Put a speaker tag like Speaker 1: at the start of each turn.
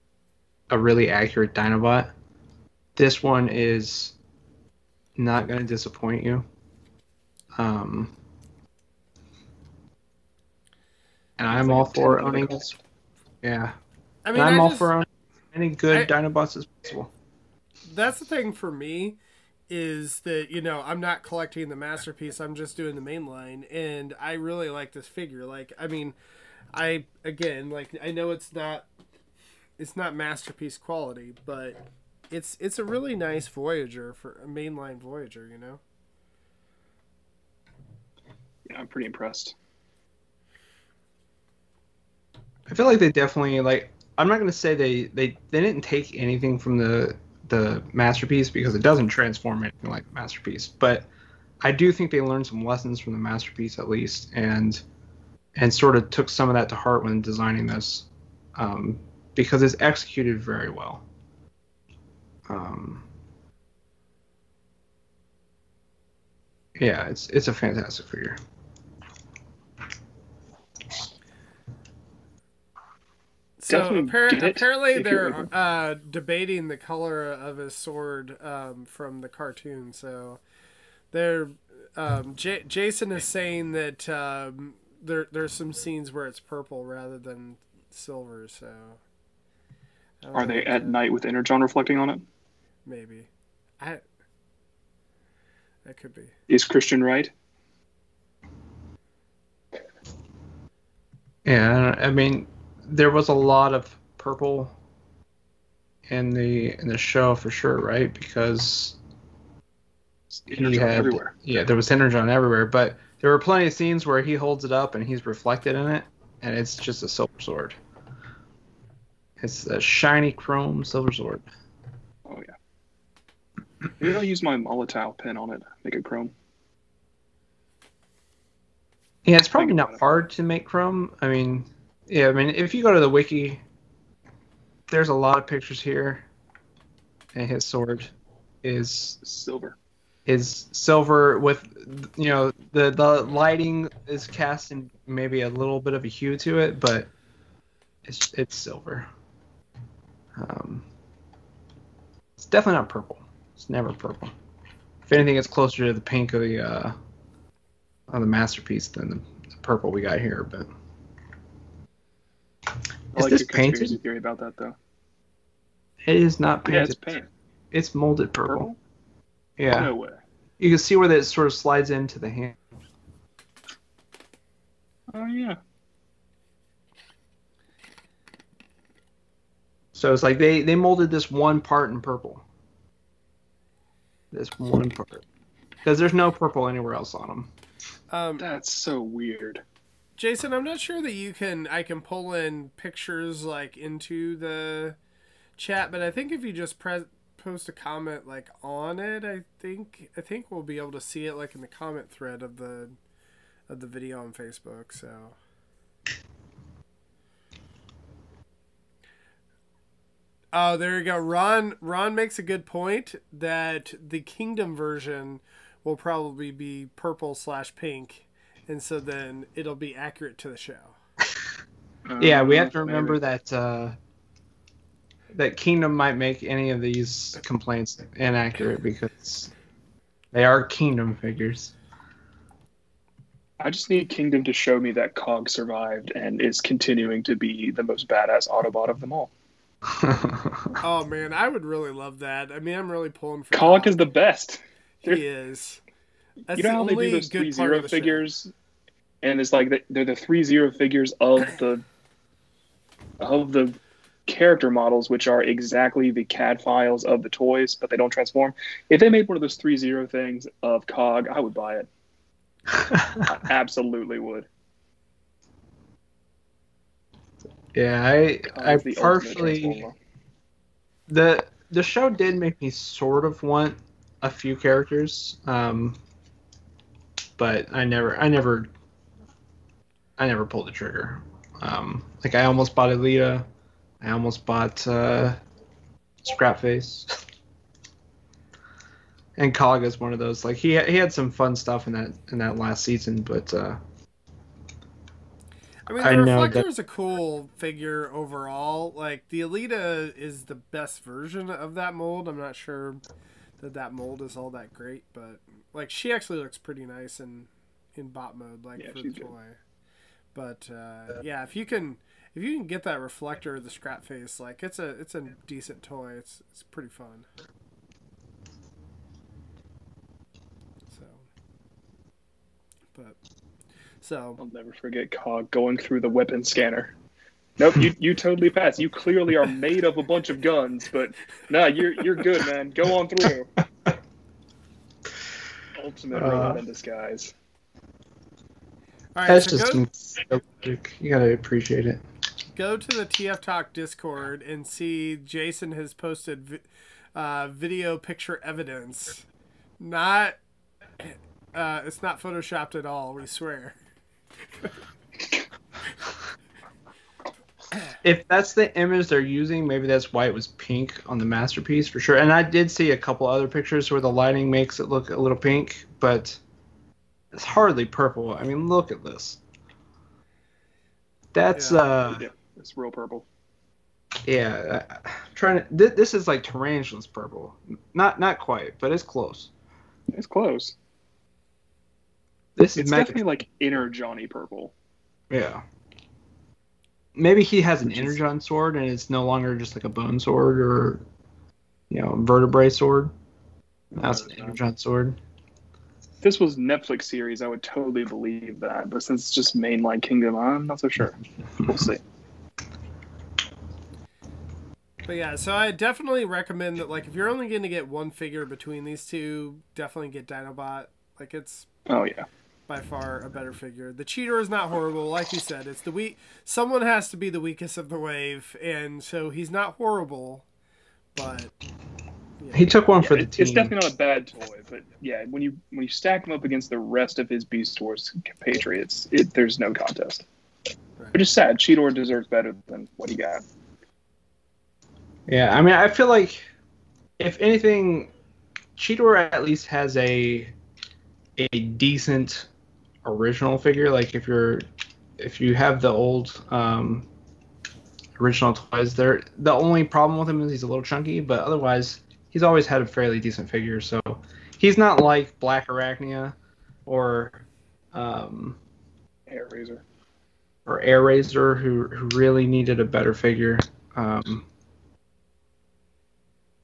Speaker 1: a really accurate Dinobot, this one is not going to disappoint you. Um, and I'm
Speaker 2: like
Speaker 1: all for owning
Speaker 2: nickel.
Speaker 1: this. Yeah,
Speaker 3: I
Speaker 1: and
Speaker 3: mean,
Speaker 1: I'm
Speaker 3: I
Speaker 1: all
Speaker 3: just-
Speaker 1: for owning any good
Speaker 3: I-
Speaker 1: Dinobots as possible.
Speaker 3: that's the thing for me is that you know I'm not collecting the masterpiece. I'm just doing the main line, and I really like this figure. Like, I mean, I again like I know it's not it's not masterpiece quality, but it's it's a really nice Voyager for a mainline Voyager. You know.
Speaker 2: Yeah, I'm pretty impressed.
Speaker 1: I feel like they definitely like. I'm not gonna say they they they didn't take anything from the the masterpiece because it doesn't transform anything like the masterpiece, but I do think they learned some lessons from the masterpiece at least, and and sort of took some of that to heart when designing this, um, because it's executed very well. Um, yeah, it's it's a fantastic figure.
Speaker 3: So appar- apparently they're uh, debating the color of his sword um, from the cartoon. So they're um, J- Jason is saying that um, there there's some scenes where it's purple rather than silver. So
Speaker 2: Are they at
Speaker 3: to-
Speaker 2: night with energon reflecting on it?
Speaker 3: Maybe. I. That could be.
Speaker 2: Is Christian right?
Speaker 1: Yeah, I mean, there was a lot of purple in the in the show for sure, right? Because had
Speaker 2: everywhere.
Speaker 1: yeah, there was energon everywhere, but there were plenty of scenes where he holds it up and he's reflected in it, and it's just a silver sword. It's a shiny chrome silver sword.
Speaker 2: Oh yeah. Maybe I'll use my Molotow pen on it. Make it chrome.
Speaker 1: Yeah, it's probably not
Speaker 2: it.
Speaker 1: hard to make chrome. I mean, yeah, I mean, if you go to the wiki, there's a lot of pictures here, and his sword is
Speaker 2: Silver.
Speaker 1: is silver with you know the the lighting is casting maybe a little bit of a hue to it, but it's it's silver. Um, it's definitely not purple. It's never purple. If anything, it's closer to the pink of the uh, of the masterpiece than the, the purple we got here. But
Speaker 2: I
Speaker 1: Is
Speaker 2: like
Speaker 1: this
Speaker 2: your conspiracy
Speaker 1: painted?
Speaker 2: theory about that though.
Speaker 1: it is not
Speaker 2: Yeah,
Speaker 1: painted.
Speaker 2: it's paint.
Speaker 1: It's molded purple.
Speaker 2: Purple?
Speaker 1: Yeah,
Speaker 2: No way.
Speaker 1: you can see where that sort of slides into the hand.
Speaker 2: Oh yeah.
Speaker 1: So it's like they they molded this one part in purple. This one part. Because there's no purple anywhere else on them.
Speaker 3: Um,
Speaker 2: That's so weird.
Speaker 3: Jason, I'm not sure that you can. I can pull in pictures like into the chat, but I think if you just pre- post a comment like on it, I think I think we'll be able to see it like in the comment thread of the of the video on Facebook. So Oh, there you go. Ron Ron makes a good point that the Kingdom version will probably be purple slash pink, and so then it'll be accurate to the show.
Speaker 1: yeah, we have to
Speaker 2: Uh, maybe.
Speaker 1: remember that uh, that Kingdom might make any of these complaints inaccurate because they are Kingdom figures.
Speaker 2: I just need Kingdom to show me that Cog survived and is continuing to be the most badass Autobot of them all.
Speaker 3: Oh man, I would really love that. I mean, I'm really pulling for
Speaker 2: Cog is the best.
Speaker 3: he is. That's
Speaker 2: you know
Speaker 3: the
Speaker 2: how they do those
Speaker 3: three zero
Speaker 2: three
Speaker 3: part
Speaker 2: zero
Speaker 3: of the show.
Speaker 2: figures, and it's like they- they're the three zero figures of the of the character models, which are exactly the CAD files of the toys, but they don't transform. If they made one of those three zero things of Cog, I would buy it. I absolutely would.
Speaker 1: yeah, I
Speaker 2: Cog
Speaker 1: I
Speaker 2: the
Speaker 1: partially the the show did make me sort of want a few characters, um, but I never I never I never pulled the trigger. Um, like I almost bought Elita, I almost bought uh, Scrapface, and Cog is one of those. Like he he had some fun stuff in that in that last season, but uh,
Speaker 3: I mean,
Speaker 1: I
Speaker 3: the
Speaker 1: know
Speaker 3: Reflector
Speaker 1: that-
Speaker 3: is a cool figure overall. Like the Elita is the best version of that mold. I'm not sure that that mold is all that great, but like she actually looks pretty nice in in bot mode, like
Speaker 2: Yeah,
Speaker 3: for the
Speaker 2: she's good.
Speaker 3: toy. But uh, yeah, if you can if you can get that reflector, the Scrapface, like it's a it's a decent toy. It's it's pretty fun. So, but so
Speaker 2: I'll never forget Cog going through the weapon scanner. Nope, you, you totally pass. You clearly are made of a bunch of guns, but nah, you're you're good, man. Go on through. Ultimate
Speaker 1: Uh,
Speaker 2: robot in disguise.
Speaker 3: all right,
Speaker 1: that's
Speaker 3: so
Speaker 1: just
Speaker 3: go,
Speaker 1: nostalgic. you gotta appreciate it.
Speaker 3: go to the TF Talk Discord and see Jason has posted vi- uh, video picture evidence. Not, uh, it's not photoshopped at all. We swear.
Speaker 1: If that's the image they're using, maybe that's why it was pink on the masterpiece for sure. And I did see a couple other pictures where the lighting makes it look a little pink, but it's hardly purple. I mean, look at this. That's
Speaker 3: Yeah.
Speaker 1: uh
Speaker 2: Yeah, it's real purple.
Speaker 1: yeah. uh, trying to th- this is like Tarantulas purple. Not not quite, but it's close.
Speaker 2: It's close.
Speaker 1: This
Speaker 2: It's
Speaker 1: is
Speaker 2: definitely like inner Johnny purple.
Speaker 1: Yeah. Maybe he has an
Speaker 2: Which
Speaker 1: energon sword and it's no longer just like a bone sword or you know, vertebrae sword. Now it's an energon sword.
Speaker 2: If this was Netflix series, I would totally believe that. But since it's just mainline Kingdom, I'm not so sure. We'll see.
Speaker 3: But yeah, so I definitely recommend that. Like, if you're only going to get one figure between these two, definitely get Dinobot. Like, it's
Speaker 2: Oh yeah.
Speaker 3: By far a better figure. The Cheetor is not horrible, like you said. It's the weak. Someone has to be the weakest of the wave, and so he's not horrible, but
Speaker 1: He took one
Speaker 2: Yeah,
Speaker 1: for the
Speaker 2: it-
Speaker 1: team.
Speaker 2: It's definitely not a bad toy, but yeah, when you when you stack him up against the rest of his Beast Wars compatriots, it, there's no contest.
Speaker 3: Right.
Speaker 2: Which is sad. Cheetor deserves better than what he got.
Speaker 1: Yeah, I mean, I feel like if anything, Cheetor at least has a a decent original figure. Like if you're if you have the old um, original toys, there the only problem with him is he's a little chunky, but otherwise he's always had a fairly decent figure. So he's not like Black Arachnia or um,
Speaker 2: Airazor.
Speaker 1: or Airazor who who really needed a better figure. Um,